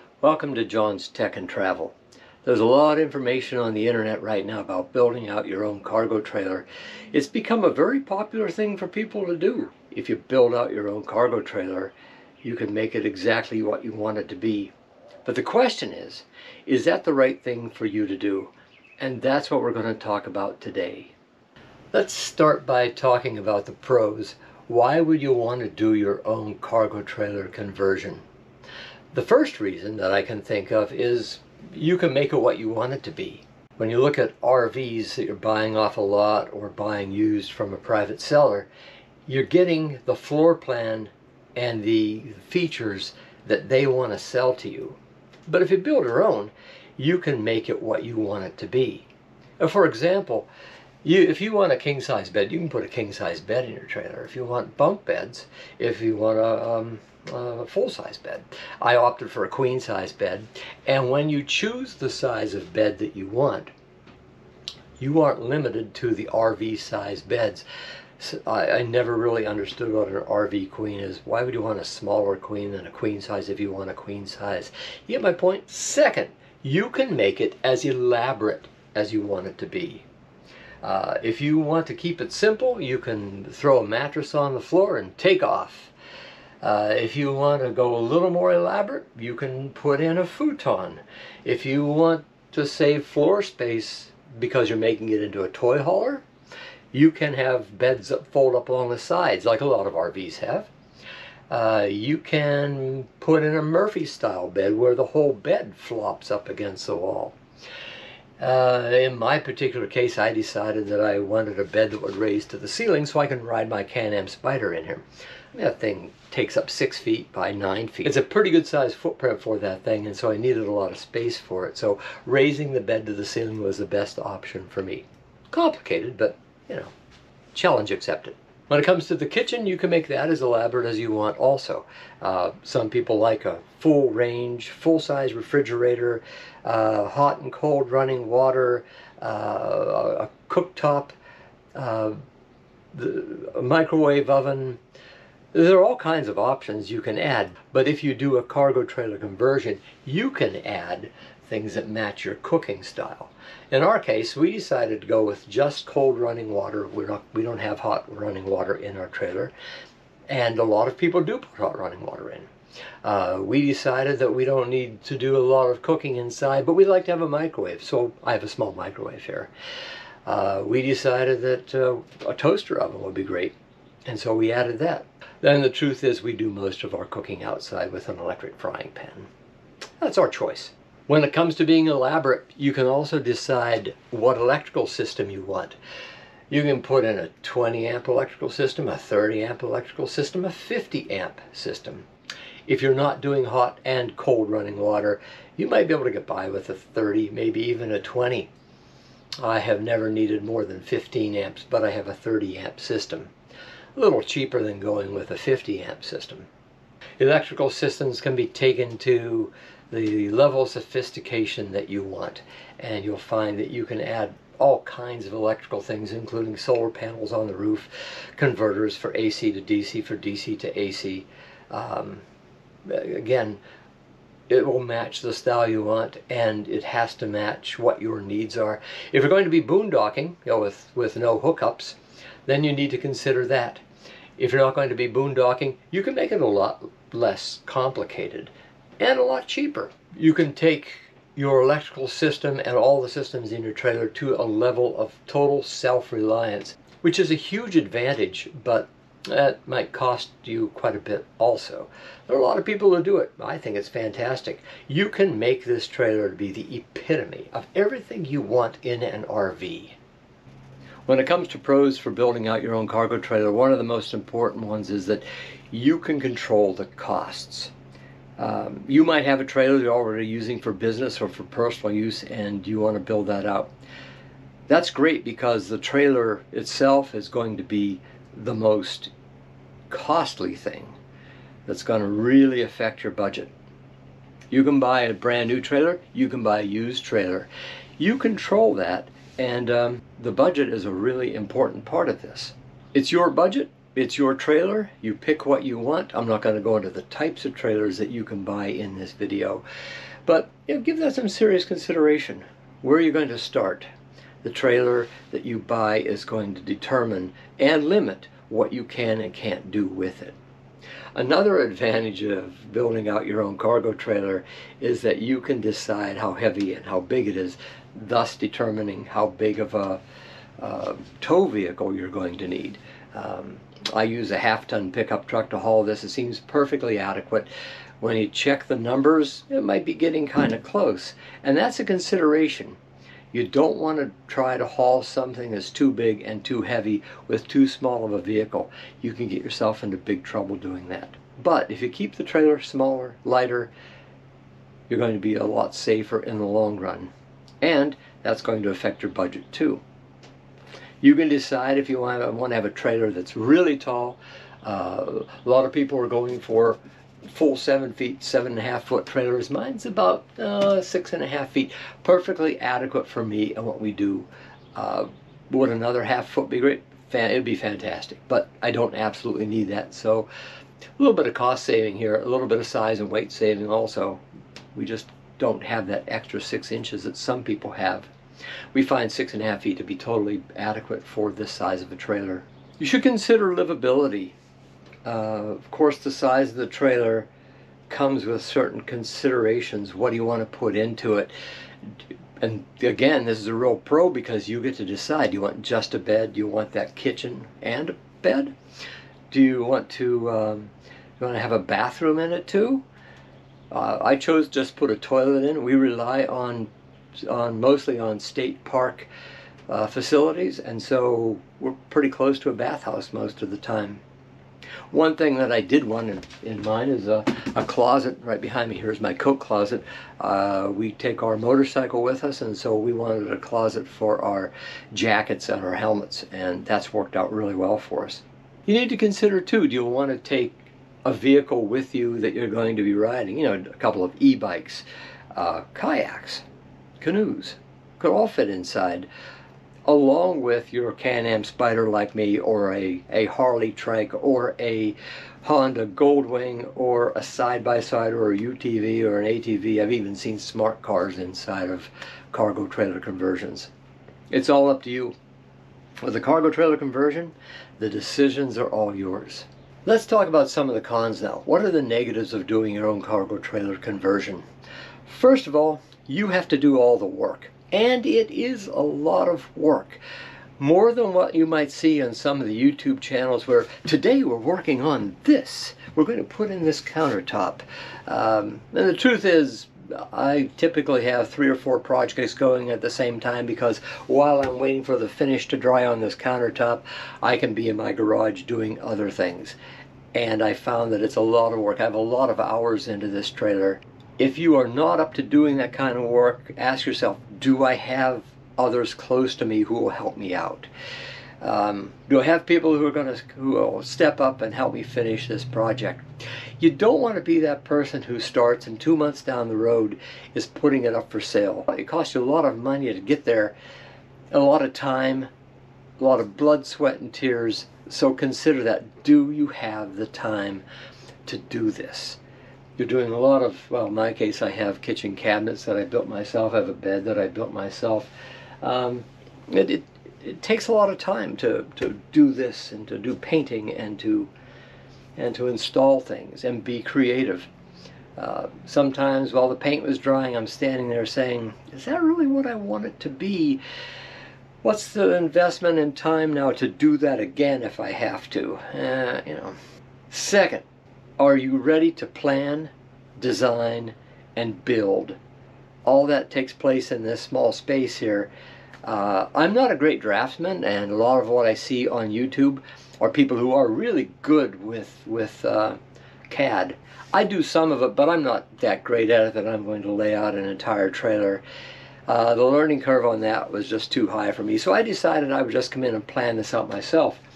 welcome to John's Tech and Travel. There's a lot of information on the internet right now about building out your own cargo trailer. It's become a very popular thing for people to do. If you build out your own cargo trailer, you can make it exactly what you want it to be. But the question is, is that the right thing for you to do? And that's what we're going to talk about today. Let's start by talking about the pros. Why would you want to do your own cargo trailer conversion? The first reason that I can think of is you can make it what you want it to be. When you look at RVs that you're buying off a lot or buying used from a private seller, you're getting the floor plan and the features that they want to sell to you. But if you build your own, you can make it what you want it to be. Uh, for example, you, if you want a king size bed, you can put a king size bed in your trailer. If you want bunk beds, if you want a um, a full-size bed. I opted for a queen-size bed, and when you choose the size of bed that you want, you aren't limited to the RV size beds. So I, I, never really understood what an RV queen is. Why would you want a smaller queen than a queen size if you want a queen size? You get my point? Second, you can make it as elaborate as you want it to be. Uh, if you want to keep it simple, you can throw a mattress on the floor and take off. Uh, if you want to go a little more elaborate, you can put in a futon. If you want to save floor space because you're making it into a toy hauler, you can have beds that fold up along the sides like a lot of RVs have. Uh, you can put in a Murphy style bed where the whole bed flops up against the wall. Uh, in my particular case, I decided that I wanted a bed that would raise to the ceiling so I can ride my Can-Am Spyder in here. That thing takes up six feet by nine feet. It's a pretty good sized footprint for that thing, and so I needed a lot of space for it. So raising the bed to the ceiling was the best option for me. Complicated, but you know, challenge accepted. When it comes to the kitchen, you can make that as elaborate as you want also. Uh, some people like a full range, full-size refrigerator, uh, hot and cold running water, uh, a cooktop, uh, the, a microwave oven, there are all kinds of options you can add, but if you do a cargo trailer conversion, you can add things that match your cooking style. In our case, we decided to go with just cold running water. We're not, we don't have hot running water in our trailer, and a lot of people do put hot running water in. Uh, we decided that we don't need to do a lot of cooking inside, but we like to have a microwave, so I have a small microwave here. Uh, we decided that uh, a toaster oven would be great, and so we added that. Then the truth is we do most of our cooking outside with an electric frying pan. That's our choice. When it comes to being elaborate, you can also decide what electrical system you want. You can put in a 20 amp electrical system, a 30 amp electrical system, a 50 amp system. If you're not doing hot and cold running water, you might be able to get by with a 30, maybe even a 20. I have never needed more than 15 amps, but I have a 30 amp system a little cheaper than going with a 50 amp system. Electrical systems can be taken to the level of sophistication that you want and you'll find that you can add all kinds of electrical things including solar panels on the roof, converters for AC to DC, for DC to AC. Um, Uh, again, it will match the style you want and it has to match what your needs are. If you're going to be boondocking you know, with, with no hookups, then you need to consider that. If you're not going to be boondocking, you can make it a lot less complicated and a lot cheaper. You can take your electrical system and all the systems in your trailer to a level of total self-reliance, which is a huge advantage, but that might cost you quite a bit also. There are a lot of people who do it. I think it's fantastic. You can make this trailer to be the epitome of everything you want in an RV. When it comes to pros for building out your own cargo trailer, one of the most important ones is that you can control the costs. Um, you might have a trailer you're already using for business or for personal use and you want to build that out. That's great because the trailer itself is going to be the most costly thing that's going to really affect your budget. You can buy a brand new trailer, you can buy a used trailer. You control that and um, the budget is a really important part of this. It's your budget, it's your trailer. You pick what you want. I'm not going to go into the types of trailers that you can buy in this video. But you know, give that some serious consideration. Where are you going to start? The trailer that you buy is going to determine and limit what you can and can't do with it. Another advantage of building out your own cargo trailer is that you can decide how heavy and how big it is, thus determining how big of a uh, tow vehicle you're going to need. Um, I use a half-ton pickup truck to haul this. It seems perfectly adequate. When you check the numbers, it might be getting kind of close. And that's a consideration. You don't want to try to haul something that's too big and too heavy with too small of a vehicle. You can get yourself into big trouble doing that. But if you keep the trailer smaller, lighter, you're going to be a lot safer in the long run. And that's going to affect your budget too. You can decide if you want to, want to have a trailer that's really tall. Uh, a lot of people are going for full seven feet, seven and a half foot trailers. Mine's about uh, six and a half feet, perfectly adequate for me and what we do. Uh, would another half foot be great? Fan it'd be fantastic, but I don't absolutely need that. So a little bit of cost saving here, a little bit of size and weight saving also. We just don't have that extra six inches that some people have. We find six and a half feet to be totally adequate for this size of a trailer. You should consider livability. Uh, of course, the size of the trailer comes with certain considerations. What do you want to put into it? And again, this is a real pro because you get to decide. Do you want just a bed? Do you want that kitchen and a bed? Do you want to um, you want to have a bathroom in it too? Uh, I chose just put a toilet in. We rely on on mostly on state park uh, facilities, and so we're pretty close to a bathhouse most of the time. One thing that I did want in, in mind is a, a, closet right behind me. Here's my coat closet. Uh, we take our motorcycle with us, and so we wanted a closet for our jackets and our helmets, and that's worked out really well for us. You need to consider too, do you want to take a vehicle with you that you're going to be riding? You know, a couple of e-bikes, uh, kayaks, canoes could all fit inside along with your Can-Am Spyder like me or a, a Harley Trike or a Honda Goldwing or a side-by-side -side or a UTV or an ATV. I've even seen smart cars inside of cargo trailer conversions. It's all up to you. With the cargo trailer conversion, the decisions are all yours. Let's talk about some of the cons now. What are the negatives of doing your own cargo trailer conversion? First of all, you have to do all the work. And it is a lot of work. More than what you might see on some of the YouTube channels where today we're working on this. We're going to put in this countertop. Um, and the truth is, I typically have three or four projects going at the same time because while I'm waiting for the finish to dry on this countertop, I can be in my garage doing other things. And I found that it's a lot of work. I have a lot of hours into this trailer if you are not up to doing that kind of work, ask yourself, do I have others close to me who will help me out? Um, do I have people who are going to who will step up and help me finish this project? You don't want to be that person who starts and two months down the road is putting it up for sale. It costs you a lot of money to get there, a lot of time, a lot of blood, sweat, and tears. So consider that. Do you have the time to do this? You're doing a lot of, well, in my case, I have kitchen cabinets that I built myself. I have a bed that I built myself. Um, it, it, it, takes a lot of time to, to do this and to do painting and to, and to install things and be creative. Uh, sometimes while the paint was drying, I'm standing there saying, is that really what I want it to be? What's the investment in time now to do that again if I have to? Uh, you know. Second, are you ready to plan, design, and build? All that takes place in this small space here. Uh, I'm not a great draftsman, and a lot of what I see on YouTube are people who are really good with with uh, CAD. I do some of it, but I'm not that great at it that I'm going to lay out an entire trailer. Uh, the learning curve on that was just too high for me, so I decided I would just come in and plan this out myself.